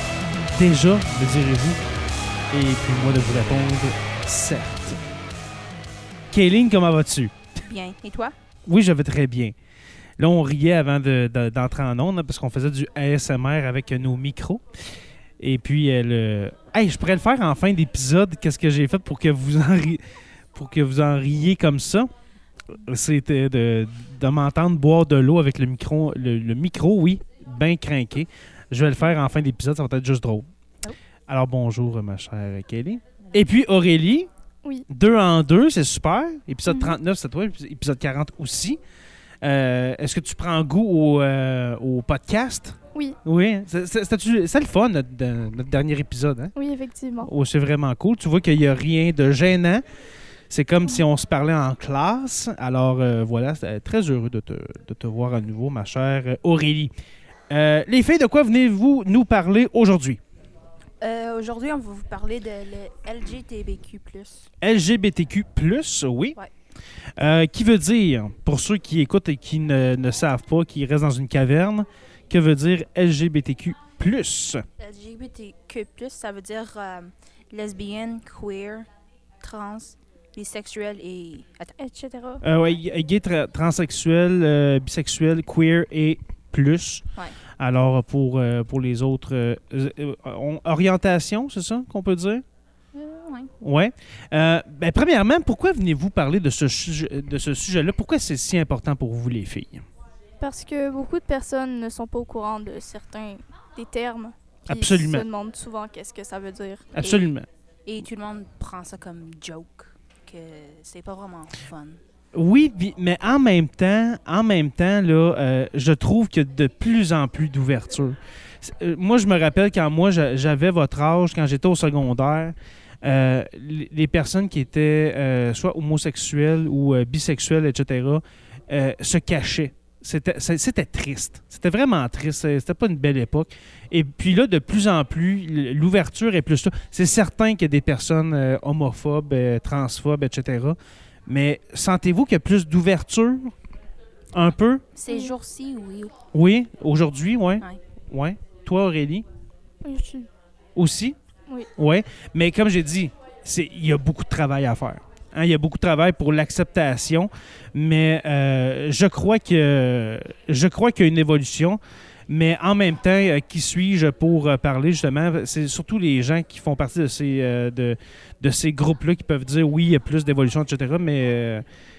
Déjà, me direz-vous. Et puis moi de vous répondre, certes. Kayleen, comment vas-tu? Bien. Et toi? Oui, je vais très bien. Là, on riait avant de- de- d'entrer en onde hein, parce qu'on faisait du ASMR avec euh, nos micros. Et puis, elle, euh, hey, je pourrais le faire en fin d'épisode. Qu'est-ce que j'ai fait pour que vous en, ri- pour que vous en riez comme ça? C'était de, de m'entendre boire de l'eau avec le micro, le, le micro, oui, bien craqué. Je vais le faire en fin d'épisode, ça va être juste drôle. Oh. Alors, bonjour, euh, ma chère Kelly. Et puis, Aurélie. Oui. Deux en deux, c'est super. Épisode Mhm. 39, c'est toi. Épis- Épisode 40 aussi. Euh, Est-ce que tu prends goût au, euh, au podcast? Oui. Oui. hein. C'est- c'est- C'était c'est le fun, notre, de- notre dernier épisode. Hein? Oui, effectivement. Oh, c'est vraiment cool. Tu vois qu'il n'y a rien de gênant. C'est comme si on se parlait en classe. Alors euh, voilà, c'est, euh, très heureux de te, de te voir à nouveau, ma chère euh, Aurélie. Euh, les filles, de quoi venez-vous nous parler aujourd'hui? Euh, Aujourd'hui, on va vous parler de le LGTBQ. LGBTQ, oui. Ouais. Euh, qui veut dire, pour ceux qui écoutent et qui ne, ne savent pas, qui restent dans une caverne, que veut dire LGBTQ? LGBTQ, ça veut dire euh, lesbienne, queer, trans, bisexuel et. Attends. Etc. Euh, ouais, y- gay, tra- transsexuel, euh, bisexuel, queer et plus. Ouais. Alors pour, euh, pour les autres, euh, euh, euh, on- orientation, c'est ça qu'on peut dire? Euh, ouais. Ouais. Euh, ben, premièrement, pourquoi venez-vous parler de ce, sujet- de ce sujet-là? Pourquoi c'est si important pour vous, les filles? Parce que beaucoup de personnes ne sont pas au courant de certains des termes. puis Absolument. se demandent souvent qu'est-ce que ça veut dire. Absolument. Et tout le monde prend ça comme joke, que c'est pas vraiment fun. Oui, puis- mais en même temps, en même temps là, euh, je trouve qu'il y a de plus en plus d'ouverture. C'est- euh, moi, je me rappelle quand moi j'a- j'avais votre âge, quand j'étais au secondaire, euh, les les personnes qui étaient euh, soit homosexuelles ou euh, bisexuelles, etc., euh, se cachaient. C'était c'est- c'était triste. C'était vraiment triste. C'est- C'était pas une belle époque. Et puis là, de plus en plus, l- l'ouverture est plus là. C'est certain qu'il y a des personnes euh, homophobes, euh, transphobes, etc. Mais sentez-vous qu'il y a plus d'ouverture? Un peu? Ces Mm. jours-ci, oui. Oui. Aujourd'hui, oui. Ouais. Ouais. Toi, Aurélie, Oui, je suis- aussi? Oui. Ouais. Mais comme j'ai dit, c'est- il y a beaucoup de travail à faire. Hein, il y a beaucoup de travail pour l'acceptation, mais euh, je crois que je crois qu'il y a une évolution. Mais en même temps, euh, qui suis-je pour euh, parler justement? C'est surtout les gens qui font partie de ces, euh, de, de ces groupes-là qui peuvent dire oui, il y a plus d'évolution, etc. Mais, euh,